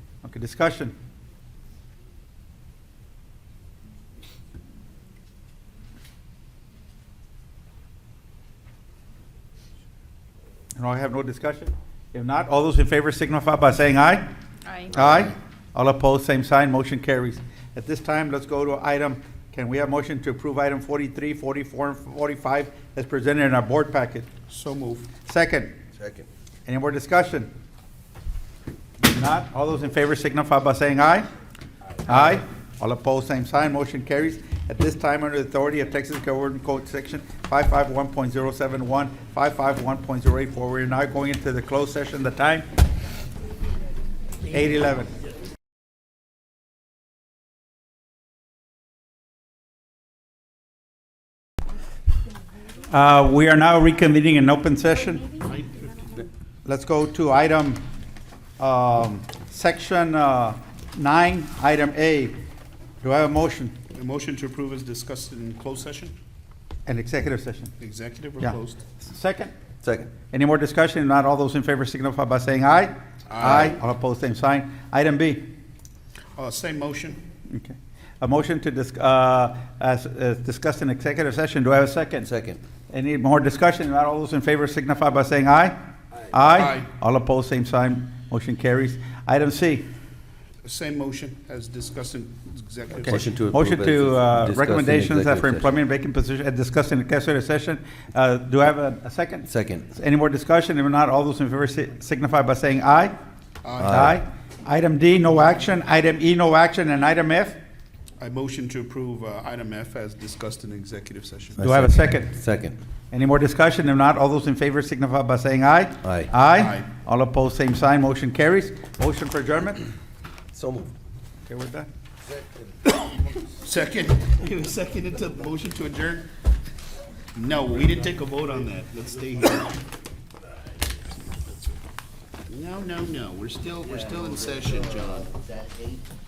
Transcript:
Okay, discussion. And I have no discussion? If not, all those in favor signify by saying aye. Aye. Aye. All opposed, same sign, motion carries. At this time, let's go to item, can we have motion to approve item 43, 44, and 45 as presented in our board packet? So move. Second. Second. Any more discussion? If not, all those in favor signify by saying aye. Aye. All opposed, same sign, motion carries. At this time, under the authority of Texas Government Code Section 551.071, 551.084, we are now going into the closed session. The time? 8:11. Uh, We are now reconvening in open session. Let's go to item, um, section, uh, nine, item A. Do I have a motion? A motion to approve is discussed in closed session, An executive session? executive or Yeah. closed? Second? Second. Any more discussion? If Not all those in favor signify by saying aye. Aye. All opposed, same sign. Item B. Uh, same motion, Okay. A motion to dis, uh, as, as discussed in executive session. Do I have a second? Second. Any more discussion? If Not all those in favor signify by saying aye. Aye. All opposed, same sign. Motion carries. Item C. same motion as discussed in executive Okay. session. Motion to approve Motion as to, uh, discussed in recommendations executive for session. employment vacant position, as discussed in executive session. Uh, Do I have a a second? Second. Any more discussion? If not, all those in favor si- signify by saying aye. Aye. Item D, no action. Item E, no action. And item F, I motion to approve, uh, item F as discussed in executive session. do I have a second? Second. Any more discussion? If not, all those in favor signify by saying aye. Aye. Aye. Aye. All opposed, same sign. Motion carries. Motion for adjournment. So moved. Okay, we're done. Second, you seconded the motion to adjourn? No, we didn't take a vote on that, let's stay here. No, no, no, we're still, we're still in session, John. that eight,